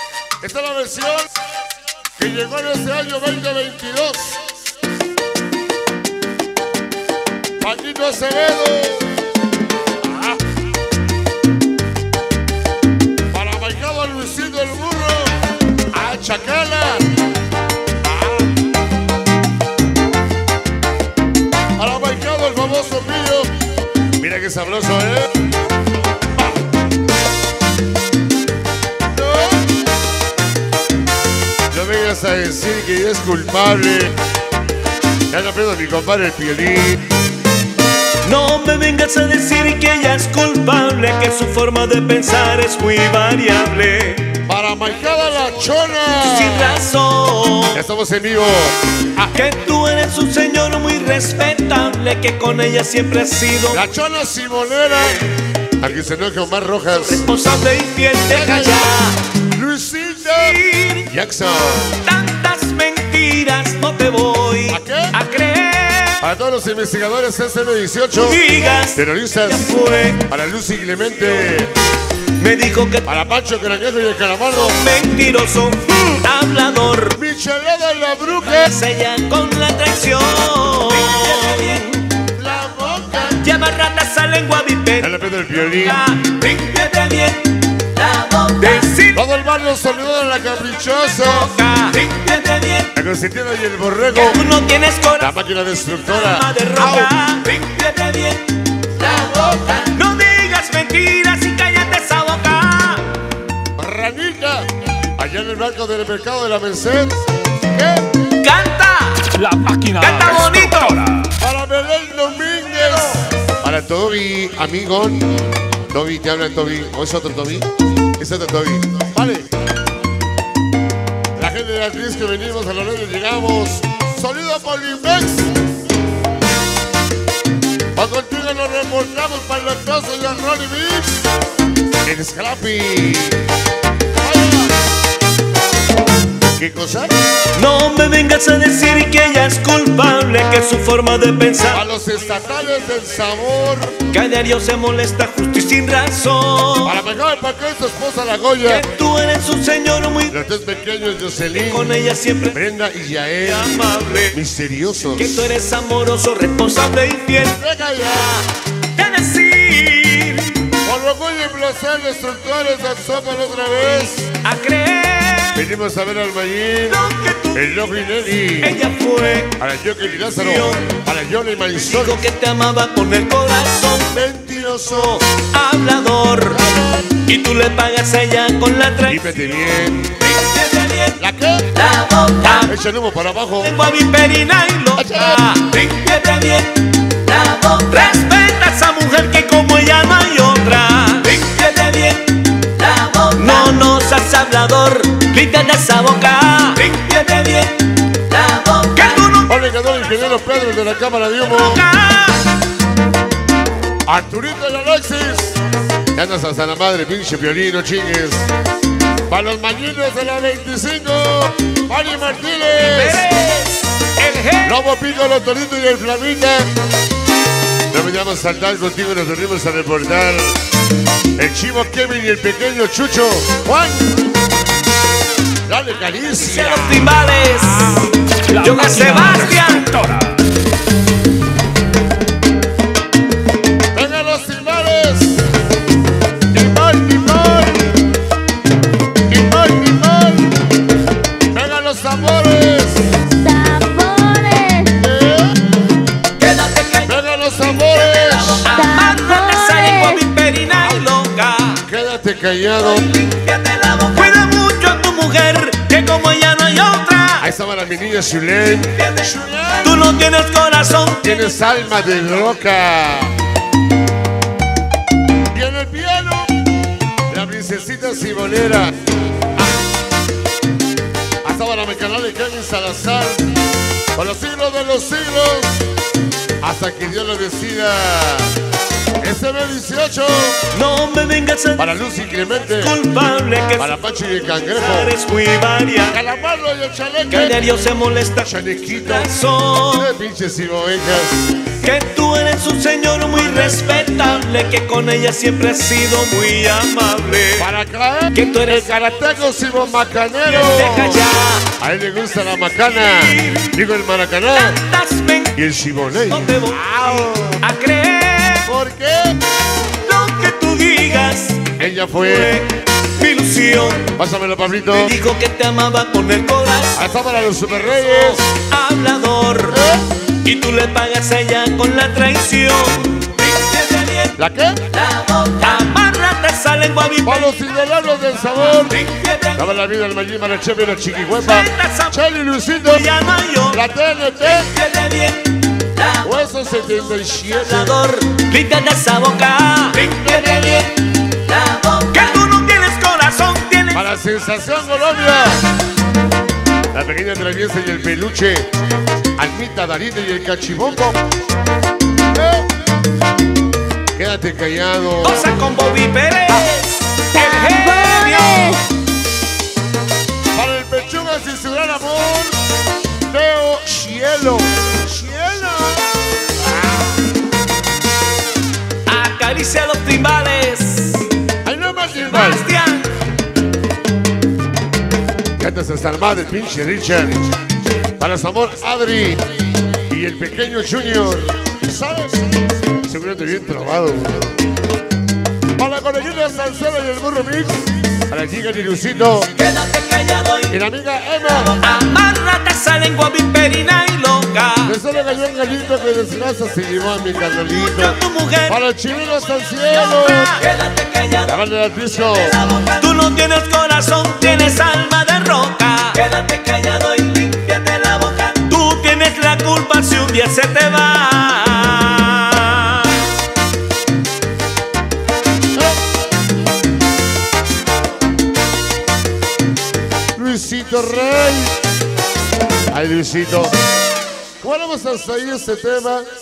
Esta es la versión que llegó en este año 2022. Paquito Acevedo. Qué sabroso, ¿eh? No vengas a decir que yo es culpable. Ya no pierdo mi compadre el piolín. No me vengas a decir que ella es culpable, que su forma de pensar es muy variable. Para Maicada la chona. Sin razón, Ya estamos en vivo. Ah, que tú eres un señor muy respetable, que con ella siempre has sido la chona simonera. Al que se enoje Omar Rojas. responsable y fiel. Deja ya Luisita Jackson. tantas mentiras, no te voy ¿A qué? a creer. Para todos los investigadores SM18. Digas, Terroristas. Para Lucy Clemente. Me dijo que Para Pancho Caraquejo y el Calamardo. mentiroso, hablador. Michelada en la bruja. Sella con la traición. La boca. Lleva ratas a lengua pido el violín. Límpiate bien la boca. Decir Todo el barrio saludó a la caprichosa. Límpiate bien. La consentida y el borrego. Tú no tienes La corazón máquina destructora. de roca. Límpiate bien la boca. No digas mentiras y boca. Ranita. Allá en el barco del mercado de la Merced. ¿Qué? Canta. La máquina Canta bonito. Para Belén Domínguez. Para Toby, amigón. Toby, te habla Toby. ¿O es otro Toby? Es otro Toby. Vale. La gente de la actriz que venimos a la radio llegamos. Sonido Polimex. Pa' contigo nos reportamos para el trozo y el Ronnie Mix. El Scrappy. ¿Qué cosa? No me vengas a decir que ella es culpable, que su forma de A pensar, los estatales del sabor. que a diario se molesta justo y sin razón. Para mejor el paquete su esposa la Que Goya. tú eres un señor muy Los tres pequeños Jocelyn, con ella siempre Brenda y Yael. amable. Misteriosos. Que tú eres amoroso, responsable y fiel. Venga ya. De decir, Por orgullo y placer, destructores Zócalo otra vez. a creer Venimos a ver al Mayín, el Loco y Nelly. Ella fue, A la Joker y Lázaro. A la Johnny Maizón. dijo que te amaba con el corazón. Mentiroso. Hablador. Y tú le pagas a ella con la traición. Límete bien. Límpiate bien ¿La qué? la boca. Echa el humo para abajo. Lengua viperina y loca. Límpiate esa boca. Límpiate bien la boca. Que tú no Ole, quedó el ingeniero Pedro de la cámara de humo. boca. Arturito y Alexis. Ya andas hasta la madre, pinche violino, chingues. Para los mañinos de la 25. Mari Martínez. El G. Lobo Piccolo, Torito y el Flamita. No veníamos a saltar contigo, nos venimos a reportar. El chivo Kevin y el pequeño Chucho. Juan. Dale A caricia. los timbales. La Johan máquina Sebastián. destructora. Venga los timbales. Timbal, timbal. Timbal, timbal. Venga los tambores. Tambores, ¿Eh? Quédate callado. Venga los tambores. Amárrate esa lengua viperina y loca. Quédate callado. Otra. Ahí estaba la mi niña. Tú no tienes corazón. Tienes alma de loca. Y en el piano, la princesita Simonera. Hasta ahora me canal de Kevin Salazar. Por los siglos de los siglos. Hasta que Dios lo decida. SB18. No me vengas a Para Lucy Clemente. culpable que Para Pachi y el Cangrejo. eres muy variable. Calamardo y el chaleque. se molesta. Chanequito. Razón. Eh, pinches y ovejas. Que tú eres un señor respetable que con ella siempre has sido muy amable. Para acá, Que tú eres el karateco Simón Macanero. Deja ya A él le gusta la macana. Digo el maracaná y el Simoney. No te voy a creer ¿Por qué? lo que tú digas. Ella Fue fue. mi ilusión. Pásamelo, Pablito. Me dijo que te amaba con el corazón. Hasta para los super reyes. Hablador. Y tú le pagas a ella con la traición. ¿La qué? la boca. Amárrate esa lengua bien. Para los del sabor. Daba la vida al para el Chevy, la Chiquihuepa. Charlie otra. La TNT. La boca. Hueso 77. Hablador. Límpiate esa boca. Límpiate bien la boca. Que tú no tienes corazón, tienes. Para Sensación Colombia. La pequeña traviesa y el peluche. Almita, Darita y el cachibombo. Eh. Quédate callado. Cosa con Bobby Pérez. El genio. ¡Tambores! Para el pechugas y su gran amor. Leo. Cielo. Acaricia los timbales. Ay, no más timbal. Bastian. Cantas hasta el madre, pinche Richard. Para su amor, Adri. Y el pequeño Junior. ¿Sabes? Seguramente bien trabado. Para la conejita Salcera y el burro mix. Para la chica Nilucito. Quédate callado Y y la amiga Emma. amárrate esa lengua loca. El galito que desgracia se llevó a mi. Para el chileno hasta el cielo. Quédate del disco. Tú no tienes corazón, tienes alma de roca. Quédate callado y límpiate la boca. Tú tienes la culpa si un día se te va. Luisito Rey. Ay, Luisito. ¿Cómo vamos hasta ahí este tema?